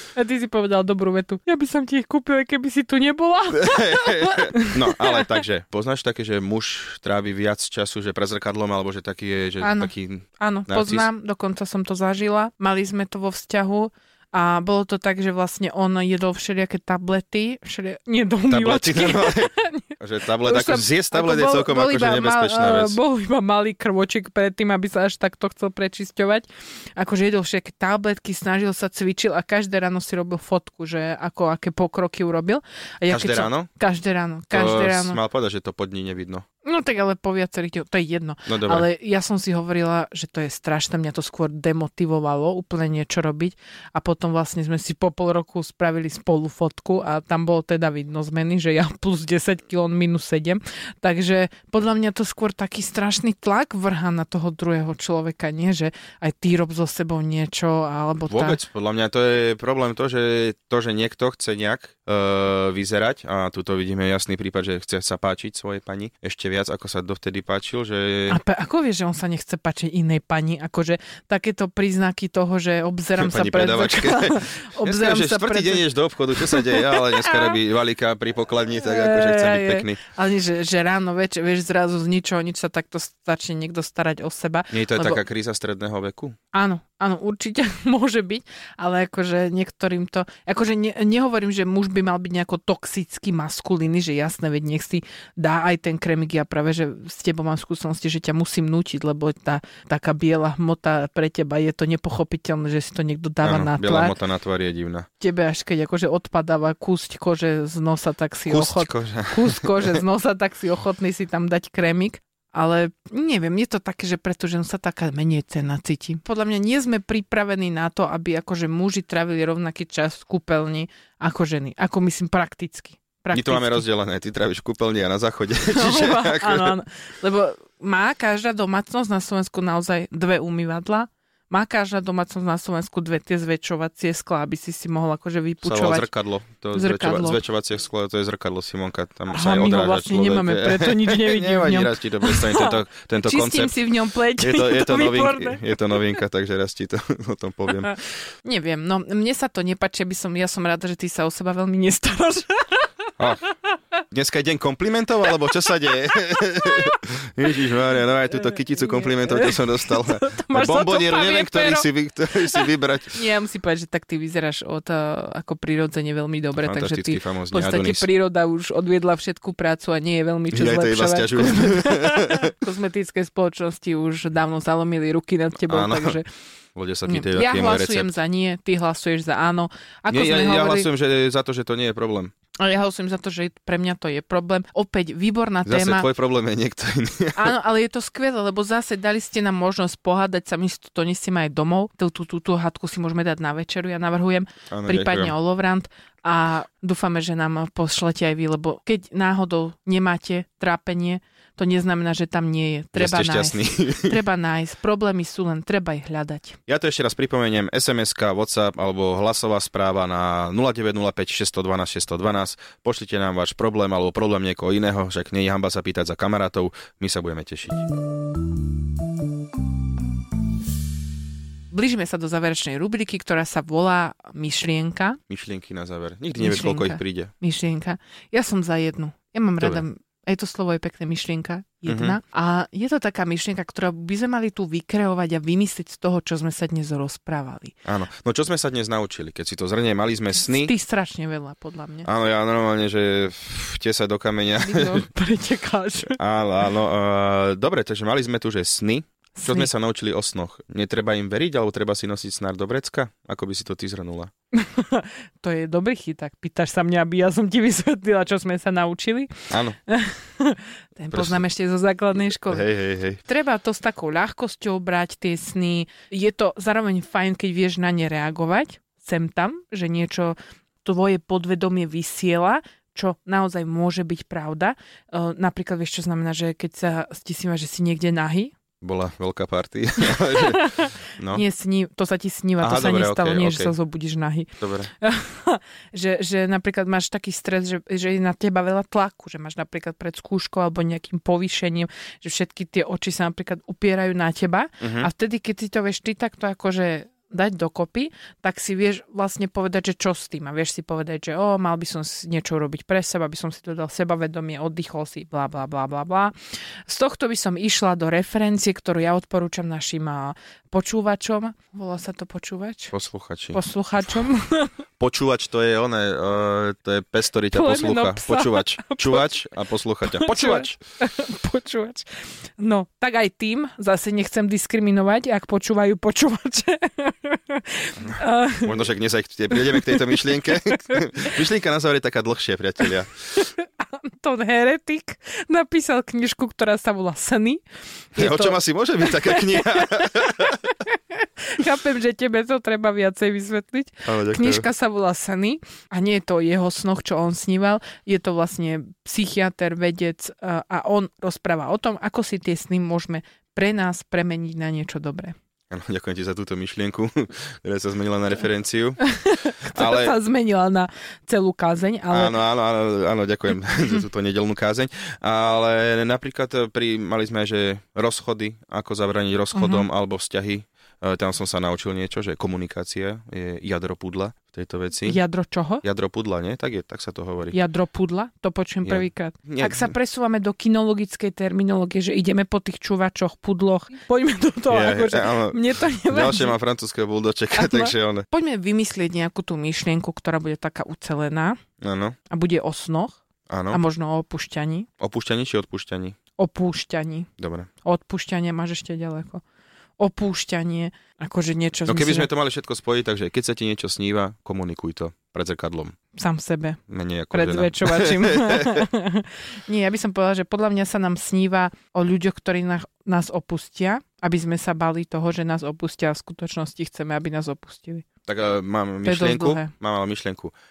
A ty si povedal dobrú vetu. Ja by som ti ich kúpil, aj keby si tu nebola. No, ale takže, poznáš také, že muž trávi viac času, že pre zrkadlom, alebo že taký je, že Áno. taký... Áno, Narcis. poznám, dokonca som to zažila. Mali sme to vo vzťahu a bolo to tak, že vlastne on jedol všelijaké tablety, všelijaké, nie do Tablety, no. umývačky. normálne. že tablet, Už ako som- zjesť tablet je bol- celkom bol akože iba nebezpečná mal, vec. eh, Bol iba malý krvoček predtým, aby sa až takto chcel prečisťovať. Akože jedol všetky tabletky, snažil sa, cvičil a každé ráno si robil fotku, že ako, aké pokroky urobil. A ja, Každé keď som- ráno? Každé ráno, každé to ráno. si mal povedať, že to pod ní nevidno. No tak ale po viacerých, dňoch, to je jedno. No dobre. Ale ja som si hovorila, že to je strašné, mňa to skôr demotivovalo úplne niečo robiť a potom vlastne sme si po pol roku spravili spolu fotku a tam bolo teda vidno zmeny, že ja plus 10 kg, on minus 7. Takže podľa mňa to skôr taký strašný tlak vrha na toho druhého človeka, nie? Že aj ty rob so sebou niečo alebo tak. Vôbec, podľa mňa to je problém to, že to, že niekto chce nejak e, vyzerať a tu to vidíme jasný prípad, že chce sa páčiť svojej pani ešte viac, ako sa dovtedy páčil, že... A pe, ako vieš, že on sa nechce páčiť inej pani? Akože takéto príznaky toho, že obzerám sa Pani pred predavačke. zrkadlom, Dneska, obzerám že sa štvrtý pred... deň ješ do obchodu, čo sa deje, ale dneska robí valika pri pokladni, tak akože chce byť Ej, ej. pekný. Ale nie, že, že ráno, večer, vieš, zrazu z ničoho nič sa takto začne niekto starať o seba. Nie, to je Lebo- taká kríza stredného veku. Áno, áno, určite môže byť, ale akože niektorým to... Akože ne, nehovorím, že muž by mal byť nejako toxický, maskulíny, že jasné, veď nech si dá aj ten kremik. Ja práve, že s tebou mám skúsenosti, že ťa musím nútiť, lebo tá taká biela hmota pre teba je to nepochopiteľné, že si to niekto dáva na biela tlak. mota na tvári je divná. Tebe až keď akože odpadáva kúsť kože z nosa, tak si ochot, Kustko, že... kus kože z nosa, tak si ochotný si tam dať krémik. Ale neviem, je to také, že pretože sa taká menej cena cíti. Podľa mňa nie sme pripravení na to, aby akože muži trávili rovnaký čas v kúpeľni ako ženy. Ako myslím prakticky. My prakticky. to máme rozdelené, ty tráviš v kúpeľni a na záchode. Čiže Uha, ako... áno, áno. Lebo má každá domácnosť na Slovensku naozaj dve umývadla. Má každá domácnosť na Slovensku dve tie zväčšovacie skla, aby si si mohol akože sa volá vypučovať. zrkadlo. To Zrkadlo. zrkadlo. Zväčšovacie sklo, to je zrkadlo Simonka. Aha, Tam sa aj my ho odráža vlastne človek. nemáme, preto nič nevidím v Nevadí, ňom. raz ti to prestane tento, tento Čistím koncept. si v ňom pleť. Je to, je, to výborné. novinka, je to novinka, takže raz ti to o tom poviem. Neviem, no mne sa to nepáči, aby som, ja som rada, že ty sa o seba veľmi nestaráš. Dneska je deň komplimentov, alebo čo sa deje? Ježiš Mária, no aj túto kyticu komplimentov, čo som dostal. máš za to Bombonier, pavie neviem, ktorý pero. si, vy, ktorý si vybrať. Nie, ja musím povedať, že tak ty vyzeráš od, a, ako prirodzene veľmi dobre, takže ty Fantastický, famózny v podstate Adonis. príroda už odviedla všetku prácu a nie je veľmi čo Ja to iba zlepšovať. sťažujem. Kozmetické spoločnosti už dávno zalomili ruky nad tebou, Áno. takže Ľudia sa nie. pýtajú, No. ja aký je môj recept. hlasujem za nie, ty hlasuješ za áno. Ako Nie, ja, sme ja hovorili, hlasujem že za to, že to nie je problém. ale ja hlasujem za to, že pre mňa to je problém. Opäť výborná Zase téma. tvoj problém je niekto iný. Áno, ale je to skvelé, lebo zase dali ste nám možnosť pohádať sa, my si to nesieme aj domov. Tú, tú, tú, tú hadku si môžeme dať na večeru, ja navrhujem, Áno, prípadne No, ďakujem. olovrant a dúfame, že nám pošlete aj vy, lebo keď náhodou nemáte trápenie, to neznamená, že tam nie je. Že Treba ste nájsť. šťastní. Treba nájsť. Problémy sú len, treba ich hľadať. Ja to ešte raz pripomeniem, sms WhatsApp alebo hlasová správa na 0905 612 612. Pošlite nám váš problém alebo problém niekoho iného, však nie je hamba sa pýtať za kamarátov, my sa budeme tešiť. Blížime sa do záverečnej rubriky, ktorá sa volá Myšlienka. Myšlienky na záver. Nikdy nevieš, koľko Myšlienka. ich príde. Myšlienka. Ja som za jednu. Ja mám Dobre. Mhm. rada, aj to slovo je pekné, myšlienka, jedna. A je to taká myšlienka, ktorá by sme mali tu vykreovať a vymyslieť z toho, čo sme sa dnes rozprávali. Áno. No čo sme sa dnes naučili? Keď si to zhrnie, mali sme sny. Ty strašne veľa, podľa mňa. Áno, ja normálne, že v- tie sa do kameňa. Ty to pretekáš. Áno, áno. Uh, dobre, takže mali sme tu, že sny. Čo sme Sny. sa naučili o snoch? Netreba im veriť, alebo treba si nosiť snár do vrecka? Ako by si to ty zhrnula? To je dobrý chyták. Pýtaš sa mňa, aby ja som ti vysvetlila, čo sme sa naučili. Áno. Ten Presne. poznám ešte zo základnej školy. Hej, hej, hej. treba to s takou ľahkosťou brať, tie sny. Je to zároveň fajn, keď vieš na ne reagovať, sem tam, že niečo tvoje podvedomie vysiela, čo naozaj môže byť pravda. Uh, napríklad vieš, čo znamená, že keď sa ti si že si niekde nahý, Bola veľká party. no, nie sní, to sa ti sníva, Aha, to sa dobre, nestalo, okej, nie, že okej. sa zobudíš nahý. dobre. že, že napríklad máš taký stres, že, že je na teba veľa tlaku, že máš napríklad pred skúškou alebo nejakým povýšením, že všetky tie oči sa napríklad upierajú na teba uh-huh. a vtedy, keď si to vieš ty takto akože dať dokopy, tak si vieš vlastne povedať, že čo s tým a vieš si povedať, že o, mal by som si niečo robiť pre seba, by som si to dal sebavedomie, oddychol si, bla, bla, bla, bla, bla. Z tohto by som išla do referencie, ktorú ja odporúčam našim a, počúvačom. Volá sa to počúvač? Posluchači. Poslucháčom. Počúvač to je oné, uh, to je pes, ktorý ťa Plemeno poslúcha. psa. Počúvač. Čúvač a poslúcha ťa. Počúvač! počúvač. No, tak aj tým, zase nechcem diskriminovať, ak počúvajú počúvače. Možno však dnes aj k- prídeme k tejto myšlienke. Myšlienka na záver je taká dlhšia, priatelia. Anton Heretik napísal knižku, ktorá sa volá Sny. Je o to- čom asi môže byť taká kniha? Chápem, že tebe to treba viacej vysvetliť. Áno, ďakujem. Knižka sa volá Sny a nie je to o jeho snoch, čo on sníval. Je to vlastne psychiatr, vedec e, a on rozpráva o tom, ako si tie sny môžeme pre nás premeniť na niečo dobré. Áno, ďakujem ti za túto myšlienku, ktorá sa zmenila na referenciu. Ale... sa zmenila na celú kázeň, ale Áno, áno, áno, áno, ďakujem za túto nedelnú kázeň. Ale napríklad eh, pri, mali sme aj, že rozchody, ako zabraniť Mhm. rozchodom uh-huh. alebo vzťahy. E, Tam som sa naučil niečo, že komunikácia je jadro pudla v tejto veci. jadro čoho? Jadro pudla, nie? Tak, je, tak sa to hovorí. Jadro pudla? To počujem Ja- prvýkrát. Nie- Ak sa presúvame do kinologickej terminológie, že ideme po tých čuvačoch, pudloch, poďme do toho, Je, eh, akože áno. mne to nevadí. Ďalšie má francúzského buldočeka, Áno. takže on... Poďme vymyslieť nejakú tú myšlienku, ktorá bude taká ucelená Áno, a bude o snoch áno. a možno o opúšťaní. Opúšťaní či odpúšťaní? Opúšťaní. Dobre. Odpúšťanie máš ešte ďaleko. Opúšťanie, akože niečo No keby sme zmysle- to mali všetko spojiť, takže keď sa ti niečo sníva, komunikuj to pred zrkadlom. sám sebe. Menej ako pred žena. zväčšovačím. Nie, ja by som povedala, že podľa mňa sa nám sníva o ľuďoch, ktorí nás, nás opustia, aby sme sa bali toho, že nás opustia a v skutočnosti chceme, aby nás opustili. Tak uh, To mám je dosť myšlienku, dlhé. mám ale myšlienku.